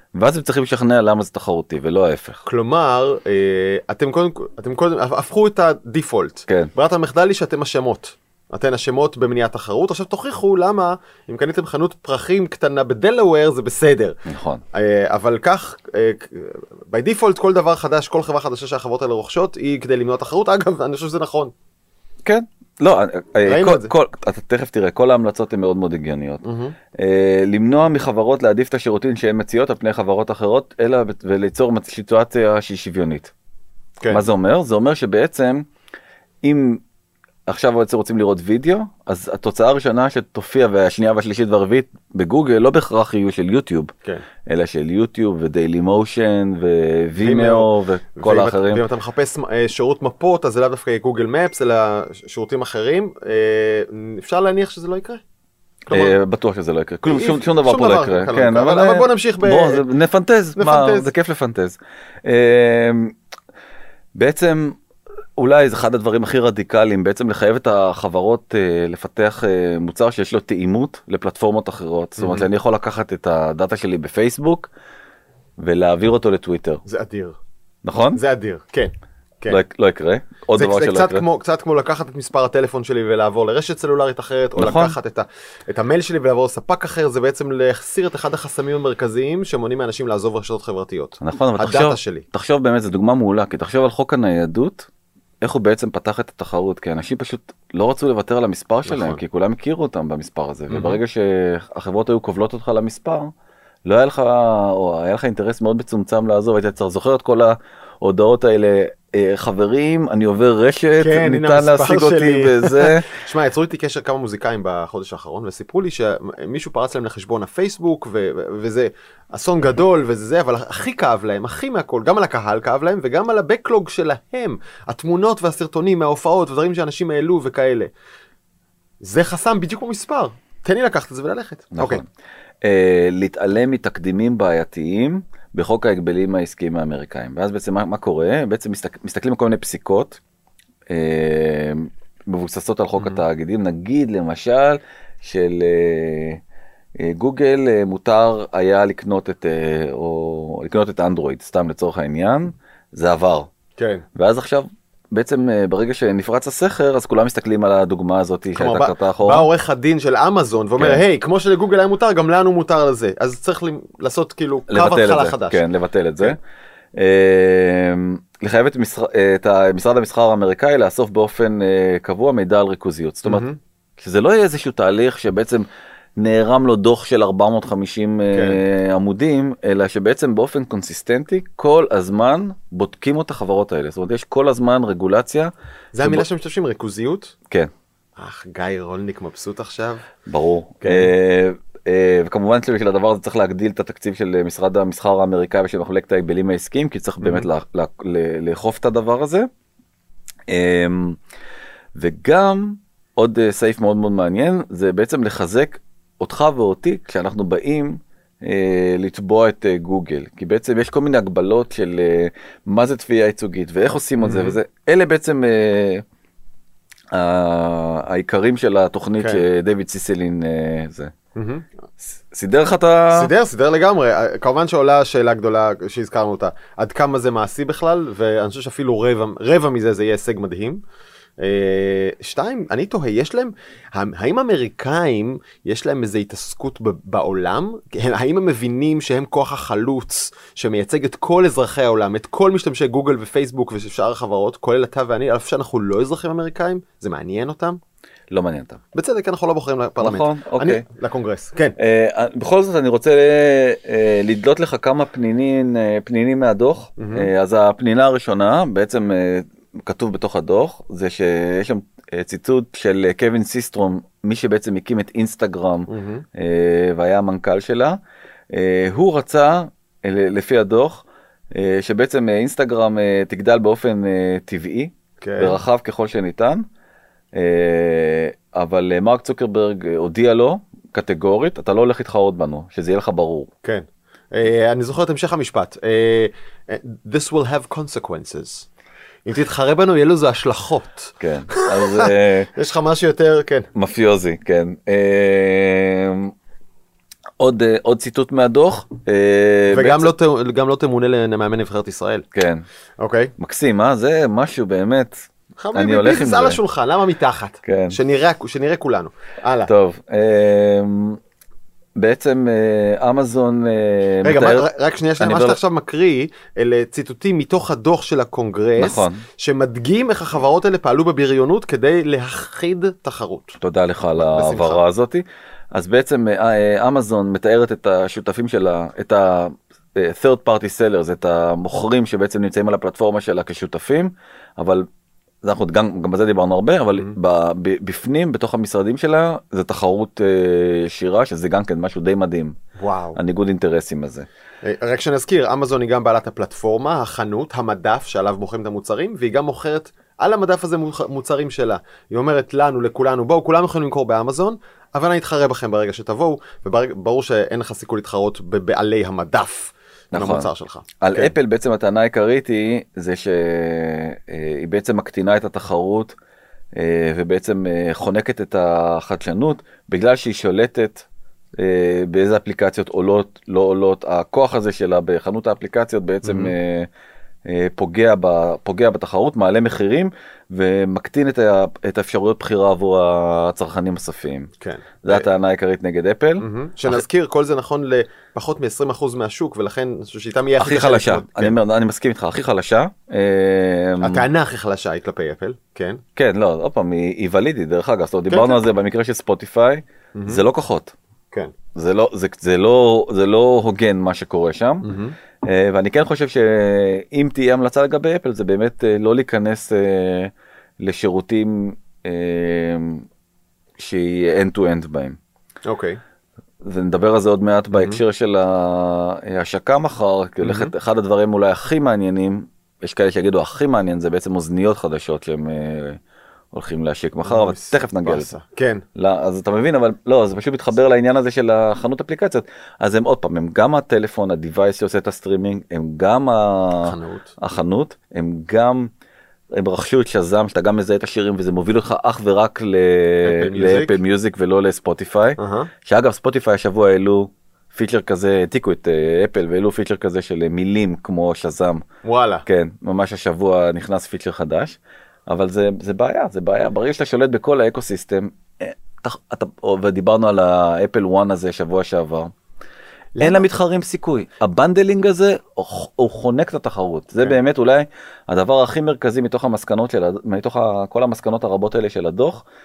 ואז הם צריכים לשכנע למה זה תחרותי ולא ההפך. כלומר, אה, אתם קודם, אתם קודם, הפכו את הדיפולט. כן. ברירת המחדל היא שאתם אשמות. אתן אשמות במניעת תחרות, עכשיו תוכיחו למה אם קניתם חנות פרחים קטנה בדלוור זה בסדר. נכון. אה, אבל כך, by default כל דבר חדש, כל חברה חדשה שהחברות האלה רוכשות היא כדי למנוע תחרות, אגב אני חושב שזה נכון. כן. לא, אה, אה, כל. כל, אתה תכף תראה, כל ההמלצות הן מאוד מאוד הגיוניות. אה, למנוע מחברות להעדיף את השירותים שהן מציעות על פני חברות אחרות, אלא וליצור סיטואציה שהיא שוויונית. כן. מה זה אומר? זה אומר שבעצם אם עכשיו רוצים לראות וידאו אז התוצאה הראשונה שתופיע והשנייה והשלישית והרביעית בגוגל לא בהכרח יהיו של יוטיוב כן. אלא של יוטיוב ודיילי מושן ווימאו וכל האחרים. ואם אתה מחפש אה, שירות מפות אז זה לאו דווקא גוגל מפס אלא שירותים אחרים אה, אפשר להניח שזה לא יקרה. כלומר, אה, בטוח שזה לא יקרה כלום שום, שום דבר שום פה לא יקרה כן אבל- אבל בוא נמשיך ב- בוא, זה- נפנטז מה. זה כיף לפנטז. בעצם אולי זה אחד הדברים הכי רדיקליים בעצם לחייב את החברות אה, לפתח אה, מוצר שיש לו תאימות לפלטפורמות אחרות זאת אומרת. אני יכול לקחת את הדאטה שלי בפייסבוק ולהעביר אותו לטוויטר זה אדיר נכון? זה אדיר כן. כן. לא, לא יקרה עוד זה, דבר זה שלא קצת יקרה. כמו קצת כמו לקחת את מספר הטלפון שלי ולעבור לרשת סלולרית אחרת או נכון. לקחת את, ה, את המייל שלי ולעבור לספק אחר זה בעצם להסיר את אחד החסמים המרכזיים שמונעים מאנשים לעזוב רשתות חברתיות. נכון אבל תחשוב, שלי. תחשוב באמת זו דוגמה מעולה כי תחשוב על חוק הניידות איך הוא בעצם פתח את התחרות כי אנשים פשוט לא רצו לוותר על המספר שלהם נכון. כי כולם הכירו אותם במספר הזה מהמם. וברגע שהחברות היו כובלות אותך למספר לא היה לך או היה לך אינטרס מאוד מצומצם לעזוב היית צריך זוכר את כל ההודעות האלה אה, חברים אני עובר רשת כן, ניתן להשיג אותי שלי." וזה שמע יצרו איתי קשר כמה מוזיקאים בחודש האחרון וסיפרו לי שמישהו פרץ להם לחשבון הפייסבוק ו- וזה אסון גדול וזה זה אבל הכי כאב להם הכי מהכל גם על הקהל כאב להם וגם על הבקלוג שלהם התמונות והסרטונים מההופעות ודברים שאנשים העלו וכאלה. זה חסם בדיוק במספר תן לי לקחת את זה וללכת. אוקיי. נכון. אה, להתעלם מתקדימים בעייתיים בחוק ההגבלים העסקיים האמריקאים. ואז בעצם מה, מה קורה? בעצם מסתכל, מסתכלים על כל מיני פסיקות אה, מבוססות על חוק התאגידים. נגיד למשל של אה, אה, גוגל אה, מותר היה לקנות את אה, או לקנות את אנדרואיד סתם לצורך העניין. זה עבר. כן. ואז עכשיו. בעצם אה, ברגע שנפרץ הסכר אז כולם מסתכלים על הדוגמה הזאת שהייתה קרתה אחורה. בא עורך הדין של אמזון ואומר כן. היי כמו שלגוגל היה מותר גם לנו מותר לזה אז צריך לעשות כאילו קו התחלה חדש. כן, לבטל את זה. כן. אה, לחייב את משרד, את משרד המסחר האמריקאי לאסוף באופן אה, קבוע מידע על ריכוזיות. זאת אומרת. שזה לא יהיה איזשהו תהליך שבעצם נערם לו דוח של 450 אה, כן. עמודים, אלא שבעצם באופן קונסיסטנטי כל הזמן בודקים את החברות האלה. זאת אומרת, יש כל הזמן רגולציה. זה המילה שמשתמשים ריכוזיות. כן. אך גיא רולניק מבסוט עכשיו. ברור. כן. אה, אה, וכמובן שבשביל הדבר הזה צריך להגדיל את התקציב של משרד המסחר האמריקאי ושל מחלקת ההגבלים העסקיים כי צריך באמת ל- לאכוף את הדבר הזה. וגם עוד סעיף מאוד מאוד מעניין זה בעצם לחזק אותך ואותי כשאנחנו באים. אה, לתבוע את אה, גוגל כי בעצם יש כל מיני הגבלות של אה, מה זה תביעה ייצוגית ואיך עושים את זה Mhm. וזה אלה בעצם אה, העיקרים של התוכנית כן. שדויד סיסלין אה, זה. ס- סידר לך את ה... סידר סידר לגמרי אה, כמובן שעולה שאלה גדולה שהזכרנו אותה עד כמה זה מעשי בכלל ואני חושב שאפילו רבע רבע מזה זה יהיה הישג מדהים. אה, שתיים אני תוהה יש להם האם אמריקאים יש להם איזה התעסקות בעולם האם הם מבינים שהם כוח החלוץ שמייצג את כל אזרחי העולם את כל משתמשי גוגל ופייסבוק ושאר החברות כולל אתה ואני אף שאנחנו לא אזרחים אמריקאים זה מעניין אותם לא מעניין אותם. בצדק אנחנו לא בוחרים לפרלמנט נכון, אני- אוקיי. לקונגרס כן אה, בכל זאת אני רוצה אה, לדלות לך כמה פנינים אה, פנינים מהדוח מהמם. אה, אז הפנינה הראשונה בעצם אה, כתוב בתוך הדוח זה שיש שם אה, ציטוט של אה, קווין סיסטרום מי שבעצם הקים את אינסטגרם. אה, והיה המנכ"ל שלה. הוא רצה, לפי הדוח, שבעצם אינסטגרם תגדל באופן טבעי כן. ורחב ככל שניתן, אבל מרק צוקרברג הודיע לו קטגורית, אתה לא הולך להתחרות בנו, שזה יהיה לך ברור. כן. אה, אני זוכר את המשך המשפט. אה, This will have consequences. אם תתחרה בנו יהיה לזה השלכות. כן, אז אה, יש לך משהו יותר, כן. מאפיוזי, כן. אה, עוד, אה, עוד ציטוט מהדוח. וגם בעצם- לא גם לא תמונה למאמן נבחרת ישראל. כן, אוקיי. מקסים, אה? זה משהו באמת. אני הולך עם זה. על השולחן, למה מתחת? כן. שנראה שנראה כולנו. הלאה. טוב, בעצם אה, אמזון אה, רגע, מתאר- רק שנייה, שנייה, אני מה שאתה עכשיו מקריא, אלה ציטוטים מתוך הדוח של הקונגרס, נכון. שמדגים איך החברות האלה פעלו בבריונות כדי להכחיד תחרות. תודה לך על. ההעברה הזאתי. אז בעצם אה, אמזון מתארת את השותפים שלה, את ה... third party sellers, את המוכרים שבעצם נמצאים על הפלטפורמה שלה כשותפים, אבל זה אנחנו גם, גם בזה דיברנו הרבה אבל Mhm. ב, ב, בפנים בתוך המשרדים שלה זה תחרות אה, ישירה שזה גם כן משהו די מדהים וואו. הניגוד אינטרסים הזה. אה, רק שנזכיר, אמזון היא גם בעלת הפלטפורמה, החנות, המדף שעליו מוכרים את המוצרים, והיא גם מוכרת על המדף הזה מוצרים שלה. היא אומרת לנו, לכולנו, בואו, כולם יכולים למכור באמזון, אבל אני אתחרה בכם ברגע שתבואו, וברור שאין לך סיכוי להתחרות בבעלי המדף נכון. המוצר שלך. על כן. אפל בעצם הטענה העיקרית היא זה שהיא בעצם מקטינה את התחרות אה, ובעצם אה, חונקת את החדשנות בגלל שהיא שולטת אה, באיזה אפליקציות עולות לא עולות הכוח הזה שלה בחנות האפליקציות בעצם Mhm. אה, אה, פוגע, ב, פוגע בתחרות מעלה מחירים ומקטין את, ה, את האפשרויות בחירה עבור הצרכנים הסופיים. כן. זו הטענה העיקרית נגד אפל. מהמם. שנזכיר, כל זה נכון לפחות מ-20% מהשוק, ולכן אני חושב שאיתם יהיה הכי חלשה, להתמודד. אני כן. אומר, אני מסכים איתך, הכי חלשה. אה, הטענה הכי חלשה היא כלפי אפל, כן. כן, לא, עוד פעם, היא, היא ולידית, דרך אגב, זאת אומרת, כן, דיברנו כן. על זה במקרה של ספוטיפיי, מהמם. זה לא כוחות, כן. זה לא, זה, זה לא, זה לא הוגן מה שקורה שם. אה, ואני כן חושב שאם תהיה המלצה לגבי אפל, זה באמת אה, לא להיכנס אה, לשירותים שהיא end to end בהם. אוקיי. ונדבר על זה עוד מעט בהקשר של ההשקה מחר, הולכת- אחד הדברים אולי הכי מעניינים, יש כאלה שיגידו הכי מעניין זה בעצם אוזניות חדשות שהם הולכים להשיק מחר, אבל תכף נגיע לזה. כן. לא, אז אתה מבין אבל לא זה פשוט מתחבר לעניין הזה של החנות אפליקציות אז הם עוד פעם הם גם הטלפון הדיווייס שעושה את הסטרימינג הם גם ה- חנות. החנות הם גם הם רכשו את שזם שאתה גם מזהה את השירים וזה מוביל אותך אך ורק. לאפל מיוזיק ולא לספוטיפיי אהה. שאגב ספוטיפיי השבוע העלו פיצ'ר כזה העתיקו את אה, אפל והעלו פיצ'ר כזה של אה, מילים כמו שזם וואלה. כן ממש השבוע נכנס פיצ'ר חדש אבל זה זה בעיה זה בעיה ברגע שאתה שולט בכל האקו סיסטם אה, אתה, ודיברנו על האפל 1 הזה שבוע שעבר. אין למתחרים סיכוי הבנדלינג הזה הוא, חונק את התחרות זה כן. באמת אולי הדבר הכי מרכזי מתוך המסקנות של מתוך כל המסקנות הרבות האלה של הדוח